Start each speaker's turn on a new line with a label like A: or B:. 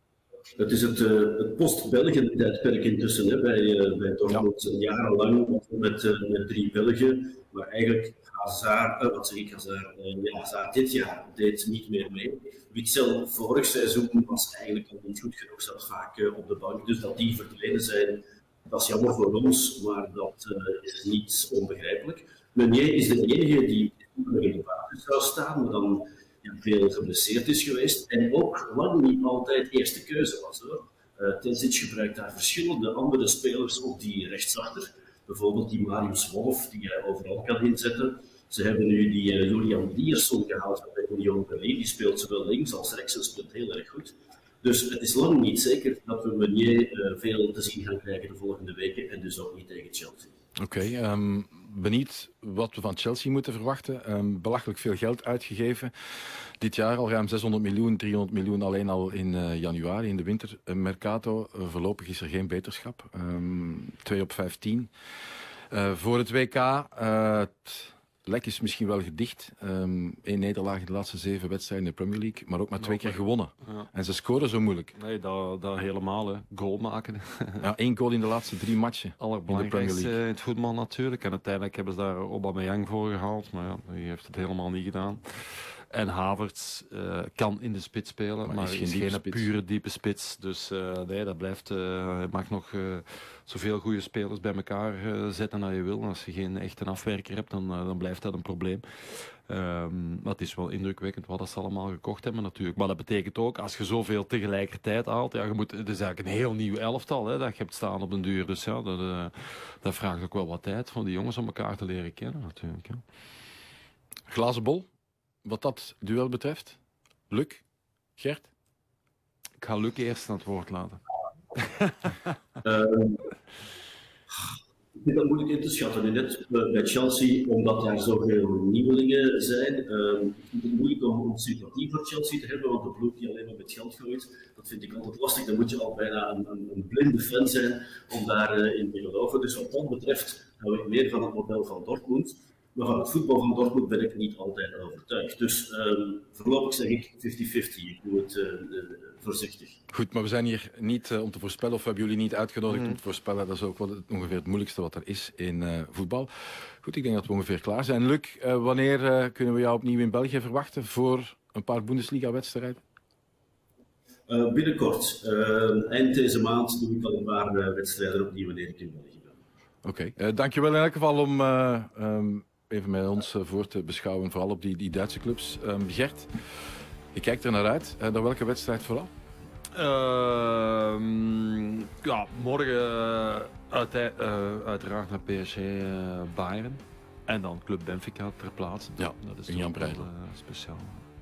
A: Het is het, uh, het post-België-tijdperk intussen hè, bij, uh, bij Dortmund. Ja. Jarenlang met, met drie Belgen, maar eigenlijk Hazard, wat zeg ik, Hazard, ja, Hazard dit jaar deed niet meer mee. Witzel vorig seizoen was eigenlijk al niet goed genoeg, zat vaak op de bank. Dus dat die verdwenen zijn, dat is jammer voor ons, maar dat is niet onbegrijpelijk. Meunier is de enige die in de basis zou staan, maar dan ja, veel geblesseerd is geweest en ook lang niet altijd eerste keuze was. Hoor. Uh, gebruikt daar verschillende andere spelers op die rechtsachter. Bijvoorbeeld die Marius Wolf, die hij overal kan inzetten. Ze hebben nu die uh, Julian Diersson gehaald bij Union Berlin. Die speelt zowel links als rechts en speelt heel erg goed. Dus het is lang niet zeker dat we Meunier uh, veel te zien gaan krijgen de volgende weken en dus ook niet tegen Chelsea.
B: Oké, um, benieuwd wat we van Chelsea moeten verwachten. Um, belachelijk veel geld uitgegeven. Dit jaar al ruim 600 miljoen, 300 miljoen alleen al in uh, januari, in de wintermercato. Uh, voorlopig is er geen beterschap. Um, 2 op 15. Uh, voor het WK, lek is misschien wel gedicht. Eén um, nederlaag in de laatste zeven wedstrijden in de Premier League, maar ook maar twee keer gewonnen. Ja. En ze scoren zo moeilijk.
C: Nee, dat, dat helemaal. Hè. Goal maken.
B: ja, één goal in de laatste drie matchen.
C: Allerbelangrijkste in, in het voetbal natuurlijk. En uiteindelijk hebben ze daar Aubameyang voor gehaald, maar ja, die heeft het helemaal niet gedaan. En Havertz uh, kan in de spits spelen, maar, maar is, is geen, pure diepe spits. Dus uh, nee, dat blijft. Uh, je mag nog zoveel goede spelers bij elkaar zetten als je wil. Als je geen echte afwerker hebt, dan, dan blijft dat een probleem. Um, maar het is wel indrukwekkend wat ze allemaal gekocht hebben natuurlijk. Maar dat betekent ook, als je zoveel tegelijkertijd haalt, ja, je moet, het is eigenlijk een heel nieuw elftal hè, dat je hebt staan op den duur. Dus ja, dat, dat vraagt ook wel wat tijd van die jongens om elkaar te leren kennen natuurlijk. Ja.
B: Glazen bol, wat dat duel betreft. Luc, Gert?
C: Ik ga Luc eerst aan het woord laten.
A: ik vind dat moeilijk in te schatten. Net bij Chelsea, omdat daar zoveel nieuwelingen zijn, uh, het moeilijk om, om sympathie voor Chelsea te hebben, want de ploeg die alleen maar met geld gooit, dat vind ik altijd lastig. Dan moet je al bijna een, een, een blinde fan zijn om daarin uh, in te geloven. Dus wat dat betreft hou ik meer van het model van Dortmund. Maar van het voetbal van Dortmund ben ik niet altijd overtuigd. Dus um, voorlopig zeg ik 50-50. Ik doe het uh, uh, voorzichtig.
B: Goed, maar we zijn hier niet uh, om te voorspellen, of we hebben jullie niet uitgenodigd mm. om te voorspellen. Dat is ook wel het, ongeveer het moeilijkste wat er is in voetbal. Goed, ik denk dat we ongeveer klaar zijn. Luc, wanneer kunnen we jou opnieuw in België verwachten voor een paar Bundesliga-wedstrijden?
A: binnenkort. eind deze maand doe ik al een paar wedstrijden opnieuw wanneer ik in België ben.
B: Oké, okay. dankjewel in elk geval om... Um, even met ons voor te beschouwen, vooral op die, die Duitse clubs. Um, Gert, je kijkt er naar uit. Uh, naar welke wedstrijd vooral?
C: Uh, ja, morgen uh, uit, uiteraard naar PSG Bayern. En dan Club Benfica ter plaatse.
B: Ja, dat is Jan Breidel.
C: speciaal.